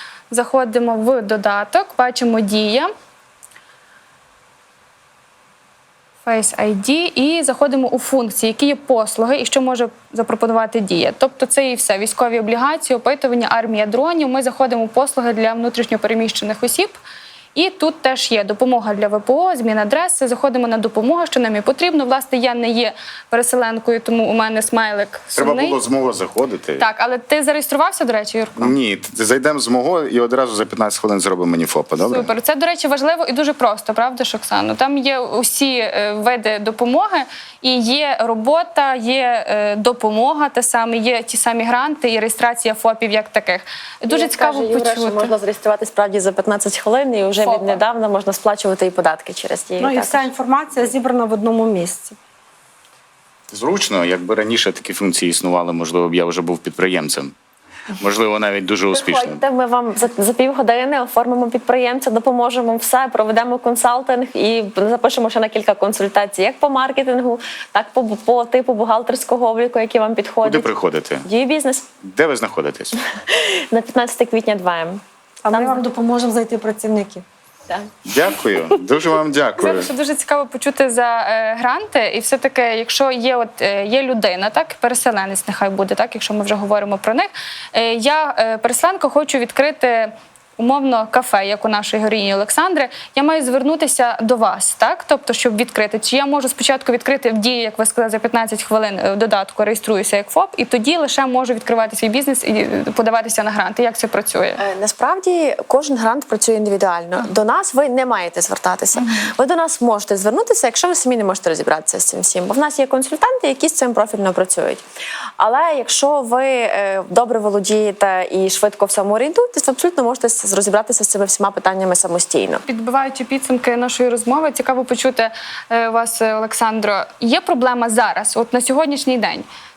Заходимо в додаток, бачимо Дія. Face ID і заходимо у функції, які є послуги і що може запропонувати дія. Тобто це і все: військові облігації, опитування, армія дронів. Ми заходимо у послуги для внутрішньопереміщених осіб. І тут теж є допомога для ВПО, зміна адреси. Заходимо на допомогу, що нам і потрібно. Власне, я не є переселенкою, тому у мене смайлик Треба сумний. було з мого заходити. Так, але ти зареєструвався, до речі, Юрко? Ні, зайдемо з мого і одразу за 15 хвилин зробимо мені ФОПа, добре? Супер. Це, до речі, важливо і дуже просто, правда, ж, Оксано? Там є усі е, види допомоги, і є робота, є е, допомога, те саме, є ті самі гранти і реєстрація ФОПів як таких. Дуже Як цікаво каже Юра, почути. що можна зареєструвати справді за 15 хвилин, і вже Віднедавна можна сплачувати і податки через дію. Ну і також. вся інформація зібрана в одному місці. Зручно, якби раніше такі функції існували, можливо, б я вже був підприємцем. Можливо, навіть дуже успішним. Приходьте, ми вам за, за півгодини оформимо підприємця, допоможемо все, проведемо консалтинг і запишемо ще на кілька консультацій, як по маркетингу, так по, по типу бухгалтерського обліку, які вам Куди підходять. приходити? Дію бізнес Де ви знаходитесь? на 15 квітня 2М. А ми вам допоможемо знайти працівників. Так. Дякую, дуже вам дякую. Це дуже цікаво почути за е, гранти, і все таки, якщо є от е, є людина, так переселенець, нехай буде, так, якщо ми вже говоримо про них. Е, я е, переселенка хочу відкрити. Умовно, кафе, як у нашої героїні Олександри, я маю звернутися до вас, так? Тобто, щоб відкрити. Чи я можу спочатку відкрити в дії, як ви сказали, за 15 хвилин е, в додатку реєструюся як ФОП, і тоді лише можу відкривати свій бізнес і е, подаватися на гранти. Як це працює? Е, Насправді кожен грант працює індивідуально. До нас ви не маєте звертатися. Ви до нас можете звернутися, якщо ви самі не можете розібратися з цим всім. Бо в нас є консультанти, які з цим профільно працюють. Але якщо ви добре володієте і швидко в орієнтуєтесь, абсолютно можете розібратися з цими всіма питаннями самостійно. Підбиваючи підсумки нашої розмови, цікаво почути е, вас, е, Олександро. Є проблема зараз, от на сьогоднішній день,